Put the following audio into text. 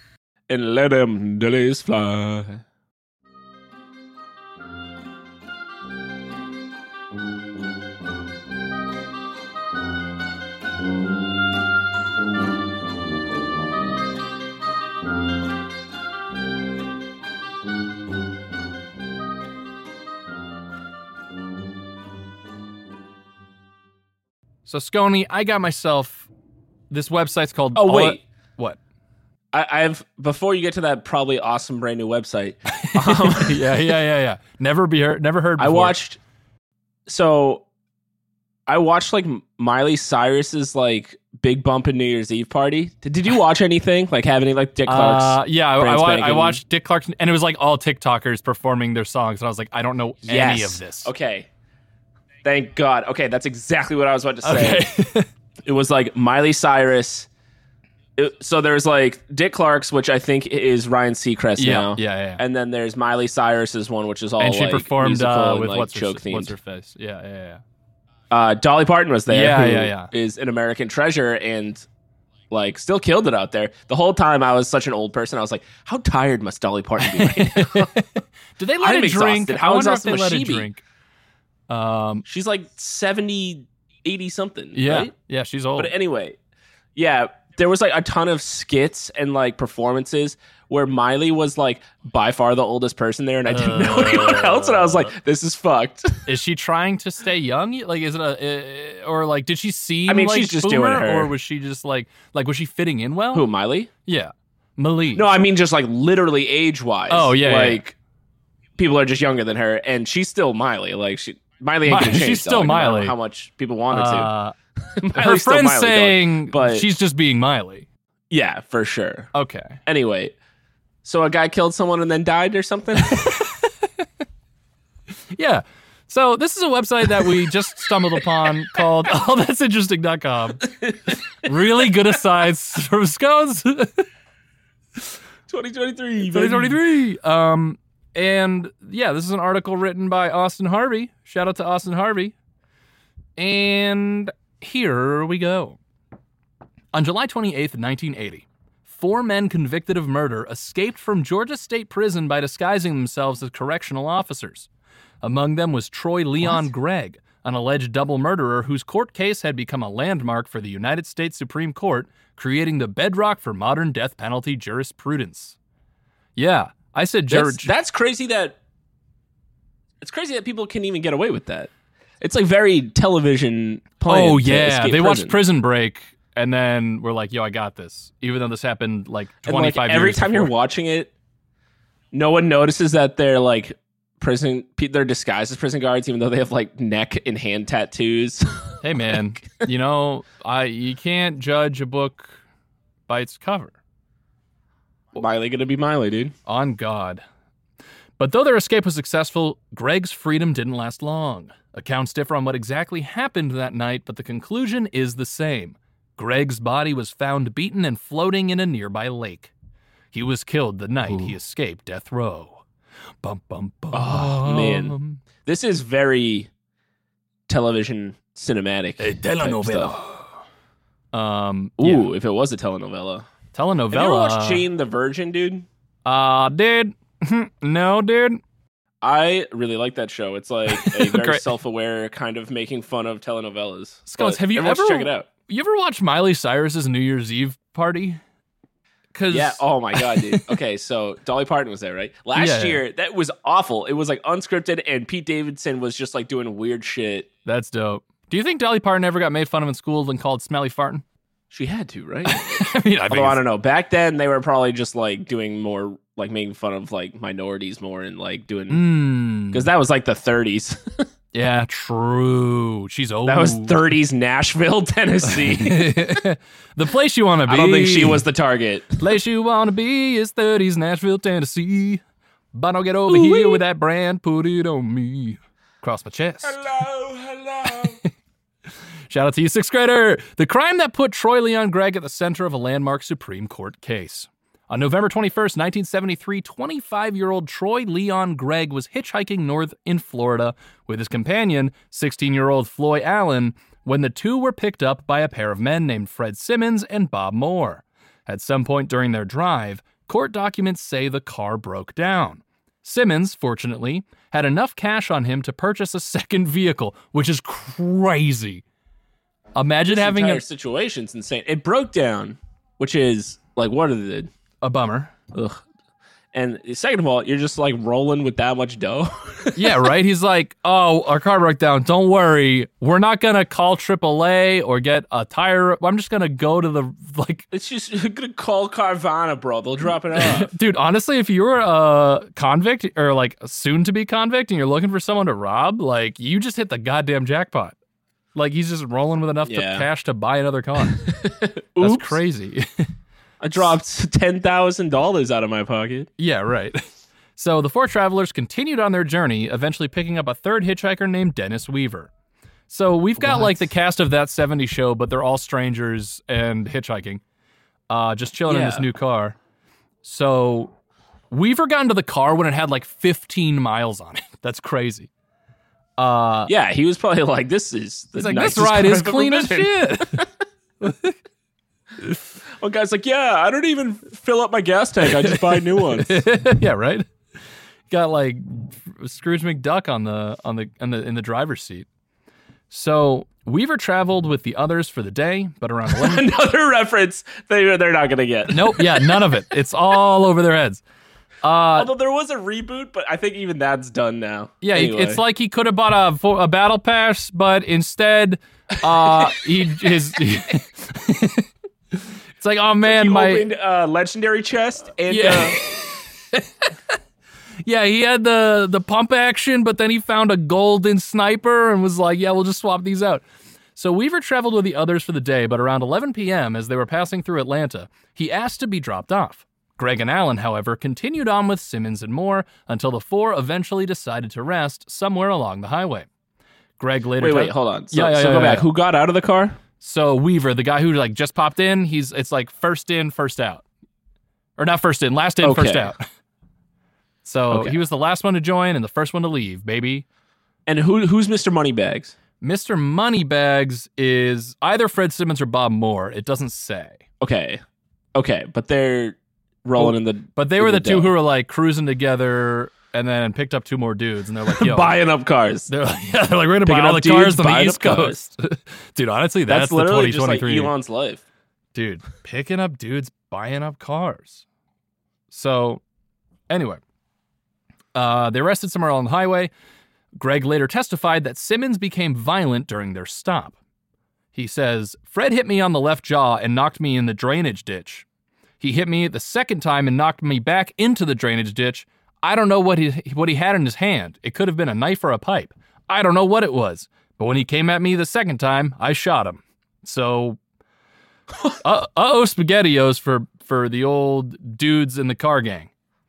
and let them dillies fly. So Scony, I got myself. This website's called. Oh All wait, I- what? I, I've before you get to that probably awesome brand new website. Um, yeah, yeah, yeah, yeah. Never be heard. Never heard. I Before. watched. So, I watched like Miley Cyrus's like big bump in New Year's Eve party. Did, did you watch anything? Like have any like Dick Clark's? Uh, yeah, I, I, Brand wa- I spanking. watched Dick Clarkson, and it was like all TikTokers performing their songs, and I was like, I don't know any Yes. of this. Okay. Thank God. Okay, that's exactly what I was about to say. Okay. It was like Miley Cyrus. It- so there's like Dick Clark's, which I think is Ryan Seacrest yeah, yeah, now. yeah. And then there's Miley Cyrus's one, which is all and she like, performed musical uh, and, with like, what's, joke her, what's themed. her face. Yeah, yeah, yeah. Uh, Dolly Parton was there. Yeah, who yeah, yeah. Is an American treasure and like still killed it out there. The whole time I was such an old person. I was like, how tired must Dolly Parton be? Right now? Did they let I'm her drink? exhausted. How I wonder if exhausted they must let her she be? drink. Um, She's like 70, 80 something. yeah, Right? yeah, she's old. But anyway, yeah, there was like a ton of skits and like performances where Miley was like by far the oldest person there, and I didn't know Uh. anyone else, and I was like, this is fucked. Is she trying to stay young? Like, is it a uh, or like? Did she seem? I mean, like she's just boomer, doing her. Or was she just like like was she fitting in well? Who Miley? Yeah, Malie. No, I mean just like literally age wise. Oh, yeah, yeah, like people are just younger than her, and she's still Miley. Like she. Miley ain't gonna Miley- change, she's still dog, no matter Miley. how much people wanted Uh, to. her Miley's still Miley, friends dog. saying but- she's just being Miley. yeah, for sure. Okay. Anyway, so a guy killed someone and then died or something. Yeah. So this is a website that we just stumbled upon called oh that's interesting.com. Really good asides from scones 2023. 2023. Um and yeah, this is an article written by Austin Harvey. Shout out to Austin Harvey. And here we go. On July 28th, 1980, four men convicted of murder escaped from Georgia State Prison by disguising themselves as correctional officers. Among them was Troy Leon Gregg, an alleged double murderer whose court case had become a landmark for the United States Supreme Court, creating the bedrock for modern death penalty jurisprudence. Yeah, I said That's, George. that's crazy that it's crazy that people can even get away with that. It's like very television plan. Oh to yeah, escape they watched prison. Prison Break and then we're like, "Yo, I got this." Even though this happened like And like 25 every years time before. you're watching it, no one notices that they're like prison. pe- They're disguised as prison guards, even though they have like neck and hand tattoos. Hey man, you know, I you can't judge a book by its cover. Miley gonna be Miley, dude. On God. But though their escape was successful, Greg's freedom didn't last long. Accounts differ on what exactly happened that night, but the conclusion is the same. Greg's body was found beaten and floating in a nearby lake. He was killed the night he escaped death row. Bum bum bum. Oh, man. This is very television cinematic. type stuff. Um, Ooh, ooh, if it was a telenovela. telenovela. Have you ever watched Jane the Virgin, dude? Uh, dude. no, dude. I really like that show. It's like a very Great. self-aware kind of making fun of telenovelas. Scones, But have you everyone should ever- check it out? You ever watch Miley Cyrus's New Year's Eve party? Cause Yeah. Oh my god, dude. Okay, so Dolly Parton was there, right? Last Yeah. year, that was awful. It was like unscripted, and Pete Davidson was just like doing weird shit. that's dope. Do you think Dolly Parton ever got made fun of in school and called smelly farting? She had to, right? I mean, I Although I it's- don't know. Back then, they were probably just like doing more, like making fun of like minorities more, and like doing Mm, because that was like the 30s. yeah, true. She's old. that was 30s Nashville, Tennessee. the place you want to be. I don't think she was the target. Place you wanna be is 30s Nashville, Tennessee. But I'll get over Ooh-wee. here with that brand, put it on me. Cross my chest. Hello, hello. Shout out to you, sixth grader. The crime that put Troy Leon Gregg at the center of a landmark Supreme Court case. On November 21st, 1973, 25 year old Troy Leon Gregg was hitchhiking north in Florida with his companion, 16 year old Floyd Allen, when the two were picked up by a pair of men named Fred Simmons and Bob Moore. At some point during their drive, court documents say the car broke down. Simmons, fortunately, had enough cash on him to purchase a second vehicle, which is crazy. Imagine this having entire a, situation's insane. It broke down, which is like what is it? a bummer. Ugh. And second of all, you're just like rolling with that much dough. yeah, right? He's like, oh, our car broke down. Don't worry. We're not going to call AAA or get a tire. I'm just going to go to the, like, it's just you're gonna call Carvana, bro. They'll drop it off. dude, honestly, if you're a convict or like soon to be convict and you're looking for someone to rob, like, you just hit the goddamn jackpot. Like, he's just rolling with enough Yeah. to cash to buy another car. That's Oops. crazy. I dropped ten thousand dollars out of my pocket. Yeah, right. So the four travelers continued on their journey, eventually picking up a third hitchhiker named Dennis Weaver. So we've got What? like the cast of that 70 show, but they're all strangers and hitchhiking, uh, just chilling in this Yeah. new car. So Weaver got into the car when it had like 15 miles on it. That's crazy. Uh, Yeah, he was probably like, "This is." The it's like, nicest this ride car is I've ever clean as been in." shit. One guy's like, "Yeah, I don't even fill up my gas tank. I just buy new ones." yeah, right. Got like Scrooge McDuck on the on the in the in the driver's seat. So Weaver traveled with the others for the day, but around 11 Another reference they they're not gonna get. Nope. Yeah, none of it. It's all over their heads. Uh, Although there was a reboot, but I think even that's done now. yeah, he- Anyway. it's like he could have bought a, vo- a battle pass, but instead, uh, he his. it's like, oh man, you my opened uh, legendary chest and uh, Yeah. yeah, he had the the pump action, but then he found a golden sniper and was like, yeah, we'll just swap these out. So Weaver traveled with the others for the day, but around 11 p.m., as they were passing through Atlanta, he asked to be dropped off. Greg and Allen, however, continued on with Simmons and Moore until the four eventually decided to rest somewhere along the highway. Greg uh, later. wait, tried- wait, hold on. So, Yeah, yeah, so yeah, go yeah, back. yeah. Who got out of the car? So Weaver, the guy who like just popped in, he's it's like first in, first out, or not first in, last in, first Okay. out. So Okay. he was the last one to join and the first one to leave, baby. And who who's Mr. Moneybags? Mr. Moneybags is either Fred Simmons or Bob Moore. It doesn't say, Okay, okay, but they're rolling in the but they were Ooh, the two duh. who were like cruising together and then picked up two more dudes, and they're like, "Yo." buying up cars. They're like, yeah, they're like, we're gonna Picking buy all the up cars dudes, on the buying East up cars. Coast, dude. Honestly, That's, that's, the literally just like 2023 Elon's life. dude picking up dudes buying up cars so anyway uh, they arrested somewhere on the highway greg later testified that simmons became violent during their stop he says fred hit me on the left jaw and knocked me in the drainage ditch he hit me the second time and knocked me back into the drainage ditch i don't know what he, what he had in his hand it could have been a knife or a pipe i don't know what it was but when he came at me the second time i shot him so uh oh, spaghettios for for the old dudes in the car gang.